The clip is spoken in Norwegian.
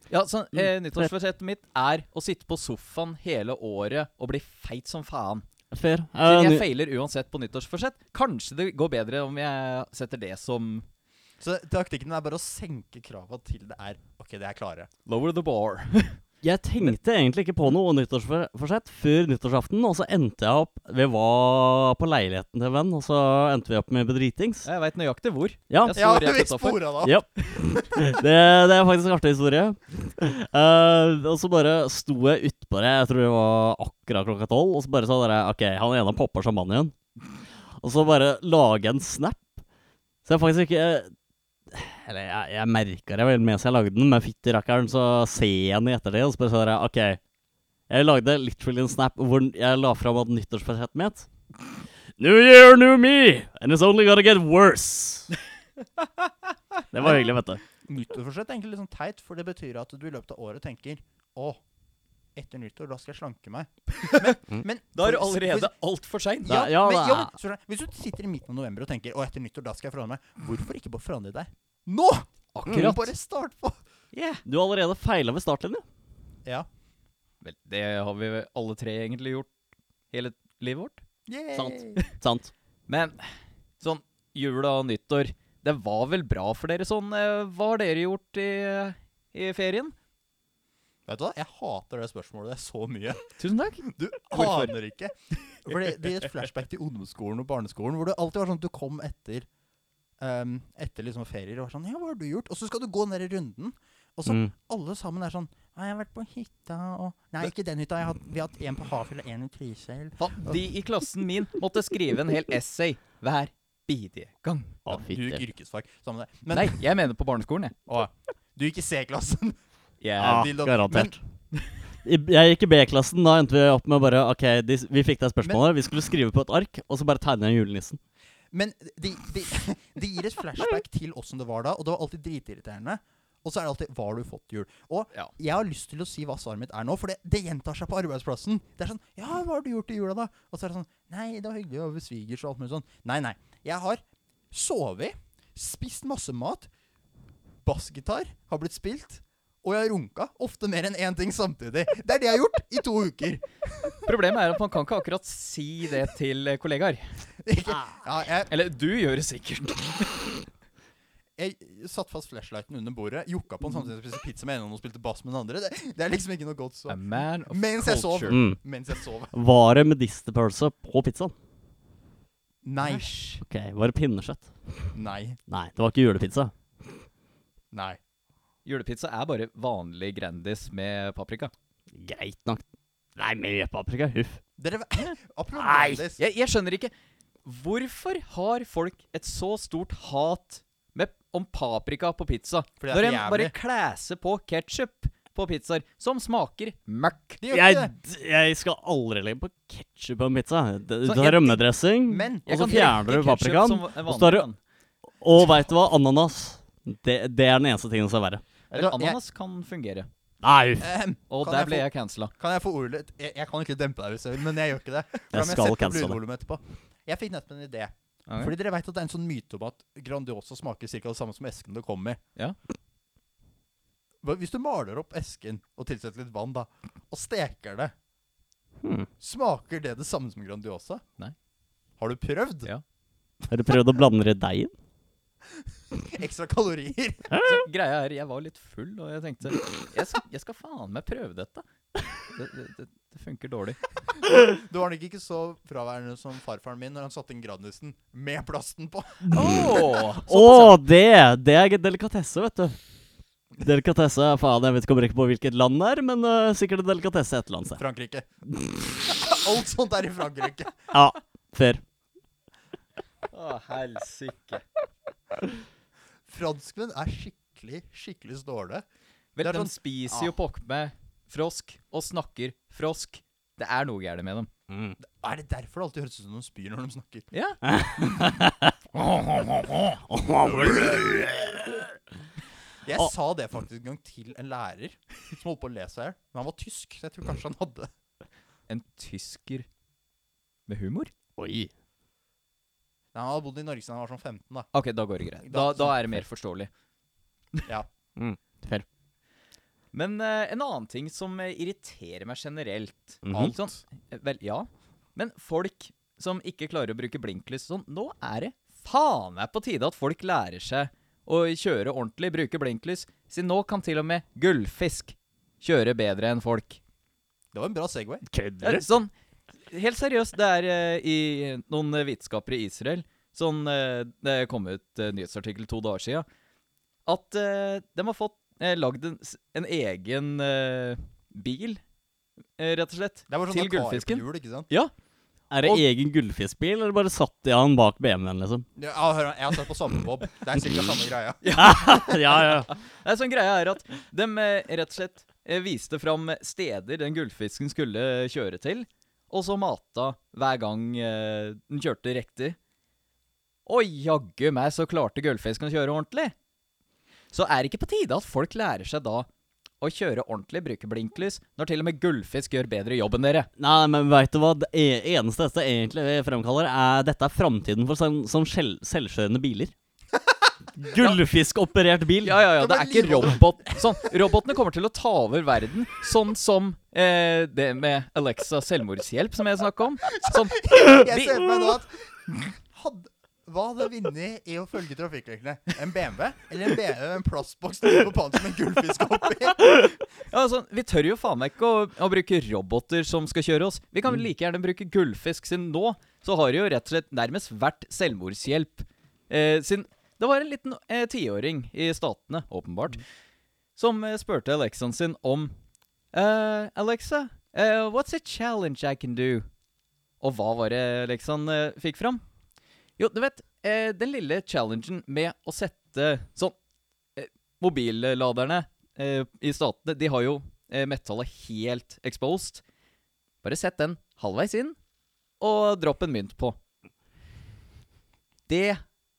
Ja, så, Mm, eh, Nyttårsforsettet mitt er å sitte på sofaen hele året og bli feit som faen. Fair. Eh, Siden jeg ny- feiler uansett på nyttårsforsett. Kanskje det går bedre om jeg setter det som Så taktikken er bare å senke krava til det er OK, det er klare. Lower the bar. Jeg tenkte egentlig ikke på noe nyttårsforsett før nyttårsaften, og så endte jeg opp Vi var på leiligheten til en venn, og så endte vi opp med bedritings. Jeg veit nøyaktig hvor. Ja. Jeg Ja, står rett vi utenfor. spora da. Ja. Det, det er faktisk en artig historie. Eh, og så bare sto jeg utpå det, jeg tror det var akkurat klokka tolv, og så bare sa dere OK, han ene popper som mann igjen. Og så bare lage en snap. Så jeg faktisk ikke Eller jeg, jeg merka det vel mens jeg lagde den, men fytti rakkeren, så ser jeg den i ettertid, og så bare sa dere OK. Jeg lagde literally en snap hvor jeg la fram at nyttårsforsettet mitt New year, new me, and it's only gonna get worse. Det var hyggelig, vet du. Nyttårsforsett er egentlig litt sånn teit, for det betyr at du i løpet av året tenker Å, etter nyttår, da skal jeg slanke meg. Men, men Da er for- du for- allerede altfor sein. ja, Da- ja, men, da- ja, men, sorry, Hvis du sitter i midten av november og tenker Å, etter nyttår, da skal jeg forandre meg, hvorfor ikke bare forandre deg nå? Mm. Akkurat. Bare start på. Yeah. Du har allerede feila ved startlinja. Ja. Vel, det har vi vel alle tre egentlig gjort hele livet vårt. Yay. Sant. Sant. Men sånn jula og nyttår, det var vel bra for dere sånn? eh, Hva har dere gjort i, eh, i ferien? Vet du hva? Jeg hater det spørsmålet det er så mye. Tusen takk. Du Hvorfor? aner ikke. For det, det gir et flashback til ungdomsskolen og barneskolen, hvor det alltid var sånn at du kom etter ehm, Etter liksom ferier og var sånn Ja, hva har du gjort? Og så skal du gå ned i runden. Og så Mm. alle sammen er sånn Nei, jeg har vært på hytta og Nei, ikke den hytta. Jeg har, hatt- vi har hatt en på Hafjell og en i Trysil. Faen, De i klassen min måtte skrive en hel essay hver bidige gang. Å, Du gikk fytti. yrkesfag sammen med deg. Men Nei, jeg mener på barneskolen, jeg. Å, du gikk i C-klassen. jeg Ja, Dildo. garantert. I- Jeg gikk i B-klassen. Da endte vi opp med bare OK, de, vi fikk det spørsmålet. Vi skulle skrive på et ark, og så bare tegne en julenissen. Men det de, de gir et flashback til åssen det var da, og det var alltid dritirriterende. Og så er det alltid 'Hva har du fått til jul?' Og Ja. jeg har lyst til å si hva svaret mitt er nå, for det, det gjentar seg på arbeidsplassen. Det er sånn 'Ja, hva har du gjort i jula, da?' Og så er det sånn 'Nei, det var hyggelig å være hos svigers og alt mulig sånn'. Nei, nei. Jeg har sovet, spist masse mat, bassgitar har blitt spilt, og jeg har runka. Ofte mer enn én ting samtidig. Det er det jeg har gjort i to uker. Problemet er at man kan ikke akkurat si det til eh, kollegaer. Ikke? Ja, jeg, Eller du gjør det sikkert. Jeg satt fast flashlighten under bordet, jokka på den samtidig som jeg spiste pizza med en og spilte bass med den andre. Det, det er liksom ikke noe godt A svar. man of Mens jeg sov. culture. Mm. Mens jeg sov. Var det medisterpølse på pizzaen? Nei. Ok, Var det pinnekjøtt? Nei. Nei, det var ikke julepizza. Nei. Julepizza er bare vanlig Grandis med paprika. Greit nok. Nei, med paprika. Huff. Dere Apropos Nei. Grandis. Jeg, jeg skjønner ikke Hvorfor har folk et så stort hat med, om paprika på pizza? Fordi det er Når så en bare jævlig. klæser på ketsjup på pizzaer som smaker møkk. Det gjør ikke Jeg, det. jeg skal aldri legge på ketsjup på en pizza. D- Du Så tar jeg- rømmedressing, Men og Jeg så kan drikke fjerner du ketchup paprikaen. som en og så tar du- vanlig, Og veit du hva? Ananas. Det, det er den eneste tingen som er verre. men- Eller ananas kan fungere. Nei, uff. Ehm, Og kan der ble få- jeg cancela. Kan jeg få ordet litt? Jeg, jeg kan ikke dempe deg hvis jeg vil, men jeg gjør ikke det. For da må skal sette på cancele det. lydvolumet etterpå. Jeg fikk nettopp en idé. Ok. Fordi dere vet at det er en sånn myte om at Grandiosa smaker cirka det samme som esken det kommer i. Ja. Hva- Hvis du maler opp esken og tilsetter litt vann, da, og steker det, Hmm. smaker det det samme som Grandiosa? Nei. Har du prøvd? Ja. Har du prøvd å blande det i deigen? Ekstra kalorier. Så greia er, jeg var litt full, og jeg tenkte Jeg skal, jeg skal faen meg prøve dette. Det, det, det, det funker dårlig. Du var nok ikke så fraværende som farfaren min når han satte inn Grandisen med plasten på. Åh, Å, det! Det er delikatesse, vet du. Delikatesse, faen, jeg vet ikke om jeg rekker på hvilket land det er, men øh, sikkert en delikatesse et eller annet sted. Frankrike. Alt sånt er i Frankrike. Ja, fair. Å, helsike. Franskmenn er skikkelig, skikkelig snåle. Det Vel, er de sånn- spiser jo pokker meg frosk og snakker frosk. Det er noe gærent med dem. Er det derfor det alltid høres ut som de spyr når de snakker? Ja. Jeg Å. sa det faktisk en gang til en lærer som holdt på å le seg i hjel. Men han var tysk, så jeg tror kanskje han hadde En tysker med humor? Oi. Nei, Han hadde bodd i Norge siden han var sånn 15, da. OK, da går det greit. Da, da er det mer forståelig. Ja. Men eh, en annen ting som eh, irriterer meg generelt Mhm. Alt sånn, eh, Vel, ja. Men folk som ikke klarer å bruke blinklys sånn Nå er det faen meg på tide at folk lærer seg å kjøre ordentlig, bruke blinklys. Siden nå kan til og med gullfisk kjøre bedre enn folk. Det var en bra Segway. Ja, Kødder du? sånn, helt seriøst, det er eh, i noen eh, vitenskaper i Israel Sånn, eh, Det kom ut eh, nyhetsartikkel to dager siden at eh, de har fått eh, lagd en, s- en egen eh, bil, eh, rett og slett, Det var sånn til Atari på gullfisken. Hjul, ikke sant? Ja, Er det Og- egen gullfiskbil, eller bare satt de han bak BMW-en, liksom? Ja, hør, jeg har sett på samme bob. Det er sikkert samme greia. ja, ja. Nei, sånn greia er at de eh, rett og slett eh, viste fram steder den gullfisken skulle eh, kjøre til, og så mata hver gang eh, den kjørte riktig. Og jaggu meg så klarte gullfisken å kjøre ordentlig! Så er det ikke på tide at folk lærer seg da å kjøre ordentlig, bruke blinklys, når til og med gullfisk gjør bedre jobb enn dere. Nei, men veit du hva det e- eneste dette egentlig fremkaller, er dette er framtiden for sånn, sånn selv, selvkjørende biler. Gullfiskoperert bil. Ja, ja, Det ja, det var er ikke livånd. robot sånn, Robotene kommer til å ta over verden, sånn som eh, det med Alexa selvmordshjelp, som jeg snakka om. Sånn, Jeg ser for meg nå at hadde, Hva hadde vunnet i å følge trafikkreglene? En BMW? Eller en BMW med en plastboks nede på pannen som en gullfisk oppi? Ja, altså, Vi tør jo faen meg ikke å, å bruke roboter som skal kjøre oss. Vi kan vel like gjerne bruke gullfisk, siden nå så har det jo rett og slett nærmest vært selvmordshjelp. Eh, siden det var en liten eh, tiåring i Statene, åpenbart, som eh, spurte Alexaen sin om eh, Alexa, eh, what's a challenge I can do? Og hva var det Alexaen eh, fikk fram? Jo, du vet, eh, den lille challengen med å sette sånn eh, Mobilladerne eh, i statene, de har jo eh, metallet helt exposed. Bare sett den halvveis inn, og dropp en mynt på. Det